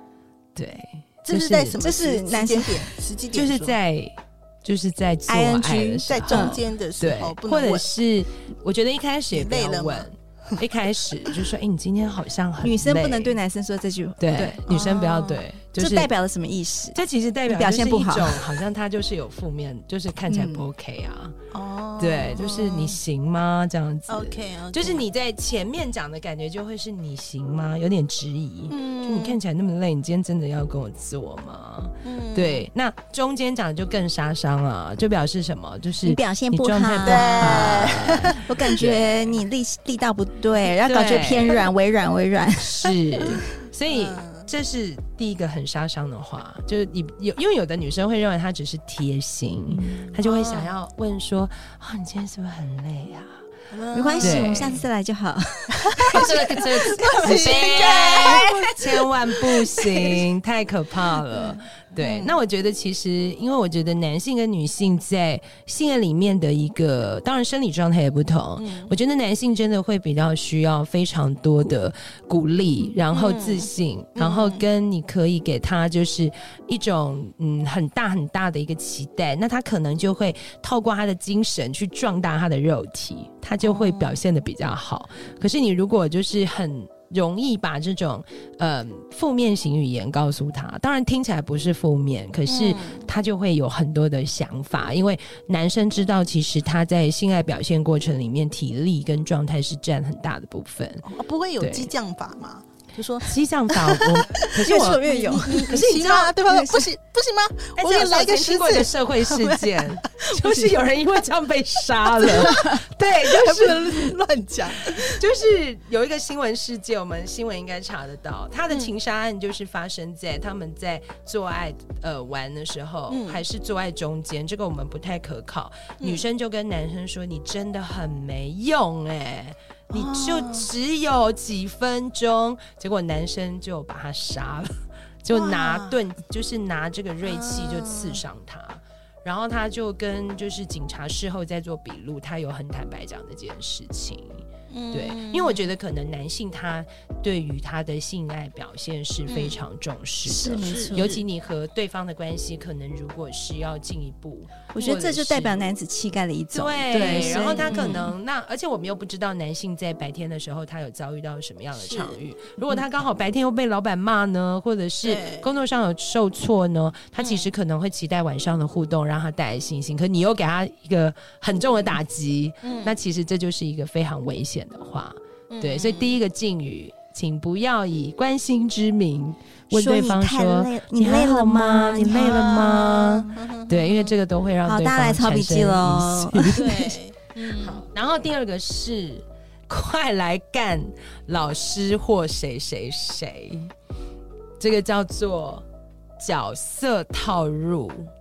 对，这是在么？什么这时？是男时生间点，时机就点是说在就是在做 ING 爱的时在候中间的时对候，不，能或者问是我觉得一开始也不你累要了吗问，一开始就说，哎、你今天好像很女生不能累对男生说这句话，对对，女生不要哦对，就这是代表了什么意思？这其实代表你表现就是一不好种好像他就是有负面，就是看起来不 OK 啊，哦对，就是你行吗这样子 OK，, o 就是，你在前面讲的感觉就会是你行嗯吗？有点质疑。就嗯你看起来那么累，你今天真的要跟我做吗？嗯，对，那中间讲就更杀伤了，就表示什么？就是你表现你不状态不好，好，我感觉你力力道不对，然后感觉对偏软、微软、微软。 是，所以嗯这是第一个很杀伤的话，就是你有，因为有的女生会认为她只是贴心，嗯她就会哦想要问说：“啊、你今天是不是很累啊？” 没关系，对我们下次再来就好。这个这个不行，千万不行，太可怕了。对，那我觉得其实，因为我觉得男性跟女性在性爱里面的一个，当然生理状态也不同。我觉得男性真的会比较需要非常多的鼓励，然后自信，然后跟你可以给他就是一种嗯很大很大的一个期待，那他可能就会透过他的精神去壮大他的肉体，他就会表现的比较好。可是你如果就是很容易把这种呃负面型语言告诉他，当然听起来不是负面，可是他就会有很多的想法，因为男生知道其实他在性爱表 现过程里面体力跟状态是占很大的部分。哦不会有对激将法吗？就说西向法我，可是越说我。越有。你可是你行知道啊吗？对方说那是不行不 行吗？但我是给有你来个曾十经过一个次，社会事 件，就是有人因为这样被杀了。 对，就不是 能乱讲。就是有一个新闻事件，我们新闻应该查得到，他的情杀案就是发生在他们在做爱呃玩的时候，嗯还是做爱中间，这个我们不太可靠。嗯女生就跟男生说：“你真的很没用哎、你就哦只有几分钟。”结果男生就把他杀了， 就拿哇盾，就是拿这个锐器就刺伤他。然后他就跟就是警察事后在做笔录，他有很坦白讲这件事情。对，因为我觉得可能男性他对于他的性爱表现是非常重视的，是没是错，尤其你和对方的关系，可能如果是要进一步，我觉得这就代表或者男子气概的一是种。对，对，然后他所可以嗯能、那，而且我们又不知道男性在白天的时候他有遭遇到什么样的是场域，如果他刚好白天又被老板骂呢，或者是对工作上有受挫呢，他嗯其实可能会期待晚上的互动，让他带来信心，可你又给他一个很重的打击，嗯那其实这就是一个非常危险的话。嗯对，所以一第一个禁语，请不要以关心之名问说对你方太说累，你你累还好了吗？你累了吗？？ 嗯对，因为这个都会让好对大家来方抄产笔生记疑喽心对，嗯，好，然后第二个是快来干老师或谁谁谁，这个叫做角色套入。